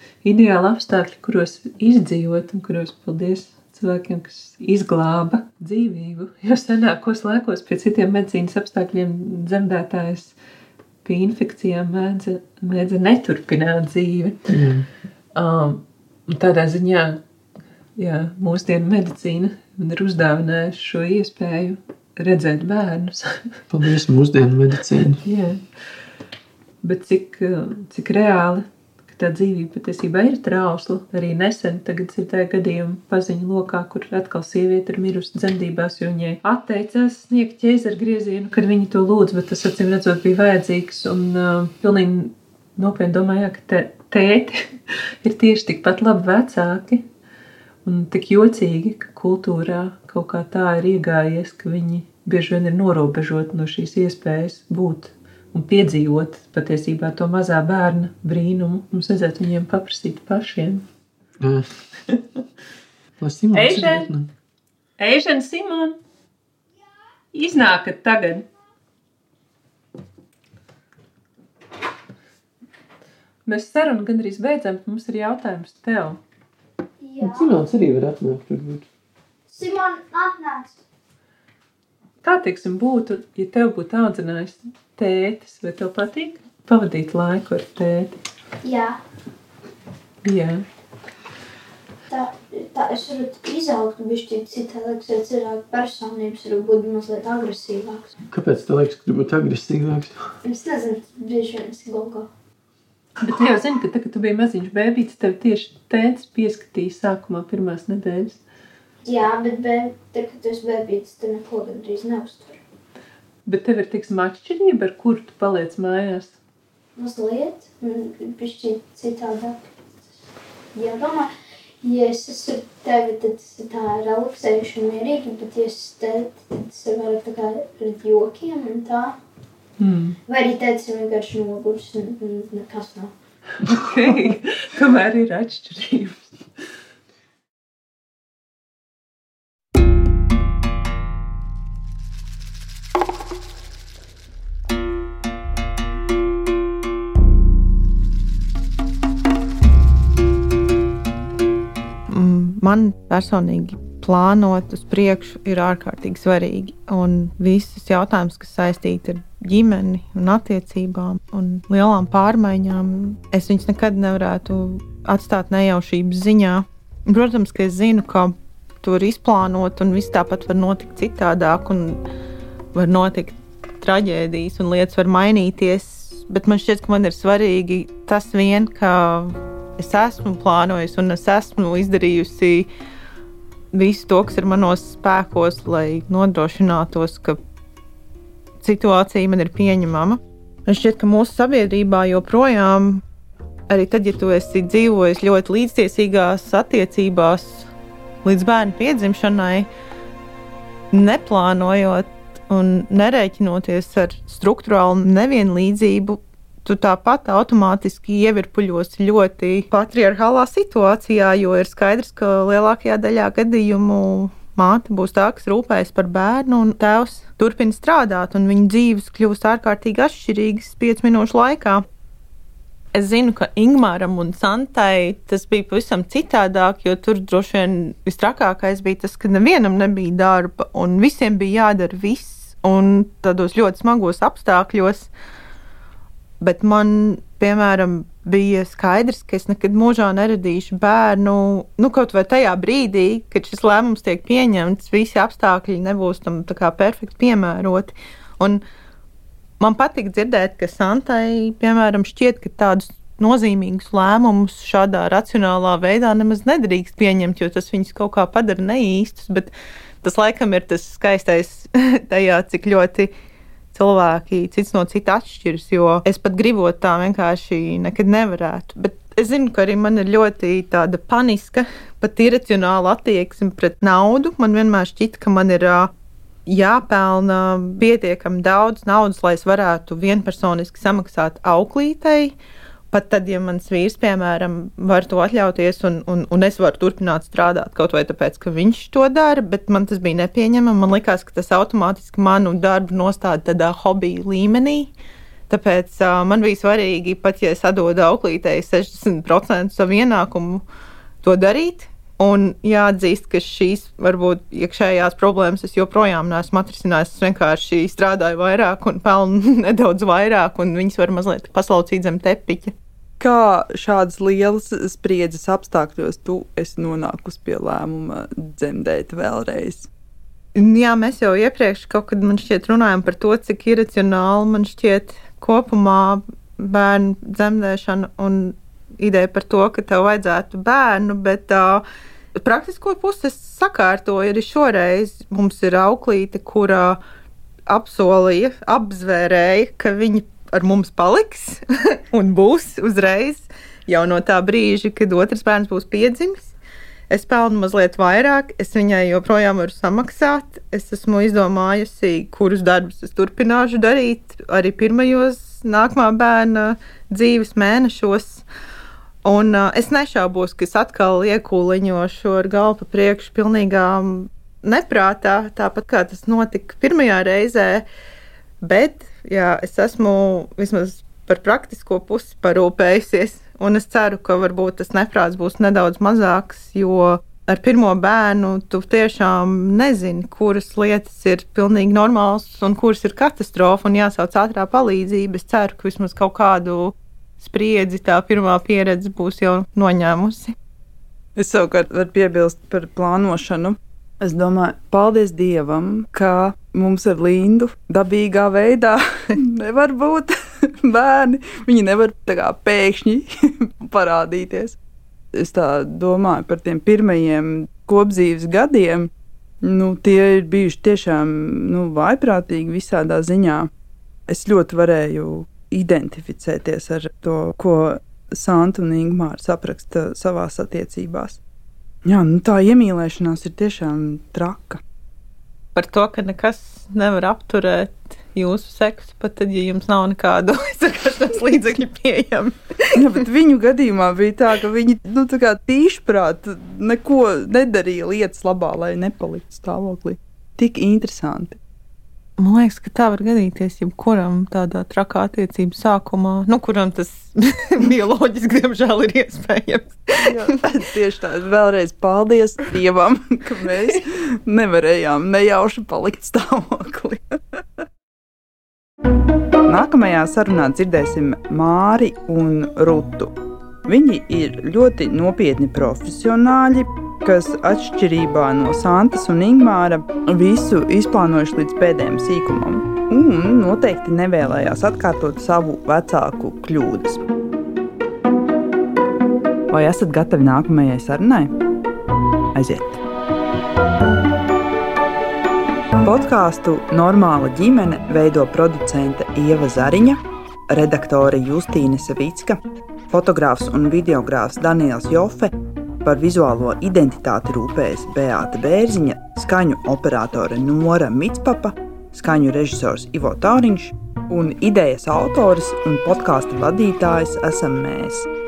ideāli apstākļi, kuros izdzīvot, un kuros paldies cilvēkiem, kas izglāba dzīvību. Jo senākos laikos pie citiem medicīnas apstākļiem dzemdētājs pie infekcijām mēdza, mēdza neturpināt dzīvi. Mm. Um, tādā ziņā jā, mūsdienu medicīna man ir uzdāvinājusi šo iespēju redzēt bērnus. Paldies, mūsdienu medicīna. Jā. Bet cik, cik reāli tā dzīvība patiesībā ir trausla. Arī nesen tagad ir tā gadījuma paziņa lokā, kur atkal sieviete ir mirusi dzemdībās, jo viņai atteicās sniegt ķēzara griezienu, kad viņi to lūdz, bet tas acīm redzot bija vajadzīgs un uh, pilnīgi nopietni domāju, ka te, tēti ir tieši tikpat labi vecāki un tik jocīgi, ka kultūrā kaut kā tā ir iegājies, ka viņi bieži vien ir norobežoti no šīs iespējas būt un piedzīvot patiesībā to mazā bērna brīnumu. Mums vajadzētu viņiem paprasīt pašiem. Eižen, Eižen, Simon, iznākat tagad! Mēs sarunu gandrīz beidzam, mums ir jautājums tev. Jā. Simons arī var atnākt, varbūt. Simon, atnāc! Kā teiksim, būtu, ja tev būtu audzinājis tētis, vai tev patīk pavadīt laiku ar tēti? Jā. Jā. Tā, tā es varu izaugt bišķi citādāk, cilvēku personības var būt mazliet agresīvāks. Kāpēc tev liekas, ka tu būtu agresīvāks? Es nezinu, bieži vien es gogo. Bet tu jau zini, ka tad, kad tu biji maziņš bēbītis, tev tieši tētis pieskatīja sākumā pirmās nedēļas. Jā, bet bērn, tad, kad tu esi bērnītis, tad neko gandrīz neuztver. Bet tev ir tiksim atšķirība, ar kuru tu paliec mājās? Mazliet, pišķi citādāk. Jā, domā, ja es esmu tevi, tad tas ir tā relaksējuši un mierīgi, bet ja es tevi, tad tas ir vairāk tā kā ar jokiem un tā. Mm. Vai arī teicis vienkārši noguris un, nekas nav. Ok, tomēr ir atšķirības. Man personīgi plānot uz priekšu ir ārkārtīgi svarīgi. Un visas jautājumas, kas saistīti ar ģimeni un attiecībām un lielām pārmaiņām, es viņus nekad nevarētu atstāt nejaušības ziņā. Protams, ka es zinu, ka to var izplānot, un viss tāpat var notikt citādāk, un var notikt traģēdijas, un lietas var mainīties. bet man šķiet, ka man ir svarīgi tas vien, ka es esmu plānojis un es esmu izdarījusi visu to, kas ir manos spēkos, lai nodrošinātos, ka situācija man ir pieņemama. Man šķiet, ka mūsu sabiedrībā joprojām, arī tad, ja tu esi dzīvojis ļoti līdztiesīgās attiecībās līdz bērnu piedzimšanai, neplānojot un nerēķinoties ar struktūrālu nevienlīdzību, tu tāpat automātiski ievirpuļos ļoti patriarchālā situācijā, jo ir skaidrs, ka lielākajā daļā gadījumu māte būs tā, kas rūpējas par bērnu, un tēvs turpina strādāt, un viņa dzīves kļūst ārkārtīgi atšķirīgas piecu minūšu laikā. Es zinu, ka Ingūram un Santai tas bija pavisam citādāk, jo tur droši vien visstrakākais bija tas, ka nevienam nebija darba, un visiem bija jādara viss, un tādos ļoti smagos apstākļos. Bet man, piemēram, bija skaidrs, ka es nekad mūžā neradīšu bērnu. Nu, kaut vai tajā brīdī, kad šis lēmums tiek pieņemts, visi apstākļi nebūs tam perfekti piemēroti. Un man patīk dzirdēt, ka Santai, piemēram, šķiet, ka tādus nozīmīgus lēmumus šādā racionālā veidā nemaz nedrīkst pieņemt, jo tas viņus kaut kā padara neīstus. Bet tas laikam ir tas skaistais tajā, cik ļoti cilvēki cits no cita atšķiras, jo es pat gribot tā vienkārši nekad nevarētu. Bet es zinu, ka arī man ir ļoti tāda paniska, pat iracionāla attieksme pret naudu. Man vienmēr šķita, ka man ir jāpelna pietiekami daudz naudas, lai es varētu vienpersoniski samaksāt auklītei. Pat tad, ja mans vīrs, piemēram, var to atļauties, un, un, un es varu turpināt strādāt kaut vai tāpēc, ka viņš to dara, bet man tas bija nepieņemami. Man liekas, ka tas automātiski manu darbu nostāda tādā hobija līmenī. Tāpēc uh, man bija svarīgi, pat ja es atdodu auklītei 60% savu ienākumu, to darīt. Un jāatzīst, ka šīs varbūt iekšējās problēmas es joprojām neesmu atrisinājis. Es vienkārši strādāju vairāk un pelnu nedaudz vairāk, un viņas var mazliet paslaucīt zem tepiņa kā šādas lielas spriedzes apstākļos tu esi nonākusi pie lēmuma dzemdēt vēlreiz? Jā, mēs jau iepriekš kaut kad šķiet, runājām par to, cik iracionāli man šķiet kopumā bērnu dzemdēšana un ideja par to, ka tev vajadzētu bērnu, bet uh, praktisko pusi es sakārtoju arī šoreiz. Mums ir auklīte, kura apsolīja, apzvērēja, ka viņa ar mums paliks un būs uzreiz jau no tā brīža, kad otrs bērns būs piedzimis. Es pelnu mazliet vairāk, es viņai joprojām varu samaksāt. Es esmu izdomājusi, kurus darbus es turpināšu darīt arī pirmajos nākamā bērna dzīves mēnešos. Un uh, es nešaubos, ka es atkal iekūliņošu ar galvu priekšu pilnīgā neprātā, tāpat kā tas notika pirmajā reizē. Bet jā, es esmu vismaz par praktisko pusi parūpējusies, un es ceru, ka varbūt tas neprāts būs nedaudz mazāks, jo ar pirmo bērnu tu tiešām nezini, kuras lietas ir pilnīgi normālas un kuras ir katastrofa un jāsauc ātrā palīdzība. Es ceru, ka vismaz kaut kādu spriedzi tā pirmā pieredze būs jau noņēmusi. Es savukārt varu piebilst par plānošanu. Es domāju, paldies Dievam, ka mums ar Lindu dabīgā veidā nevar būt bērni. Viņi nevar kā pēkšņi parādīties. Es tā domāju par tiem pirmajiem kopdzīves gadiem. Nu, tie ir bijuši tiešām nu, vaiprātīgi visādā ziņā. Es ļoti varēju identificēties ar to, ko Santa un Ingūna apraksta savās attiecībās. Jā, nu tā iemīlēšanās ir tiešām traka. Par to, ka nekas nevar apturēt jūsu seksu, pat tad, ja jums nav nekādu aizsargāšanas līdzekļu pieejami. Jā, bet viņu gadījumā bija tā, ka viņi nu, tīšprāt neko nedarīja lietas labā, lai nepaliktu stāvoklī. Tik interesanti. Man liekas, ka tā var gadīties jebkuram tādā trakā attiecību sākumā, nu, kuram tas bioloģiski, diemžēl, ir iespējams. Jā, tieši tā, vēlreiz paldies Dievam, ka mēs nevarējām nejauši palikt stāvoklī. Nākamajā sarunā dzirdēsim Māri un Rutu. Viņi ir ļoti nopietni profesionāļi, kas atšķirībā no Santas un Ingūna visu izplānojuši līdz pēdējiem sīkumam, un noteikti nevēlējās atkārtot savu vecāku kļūdas. Vai esat gatavi nākamajai sarunai? Aiziet! Podkāstu Normāla ģimene veido producente Ieva Zariņa, redaktore Justīna Savicka, fotogrāfs un videogrāfs Daniels Jofe, par vizuālo identitāti rūpējas Beata Bērziņa, skaņu operatore Nora Mitspapa, skaņu režisors Ivo Tāriņš un idejas autors un podkāstu vadītājs esam mēs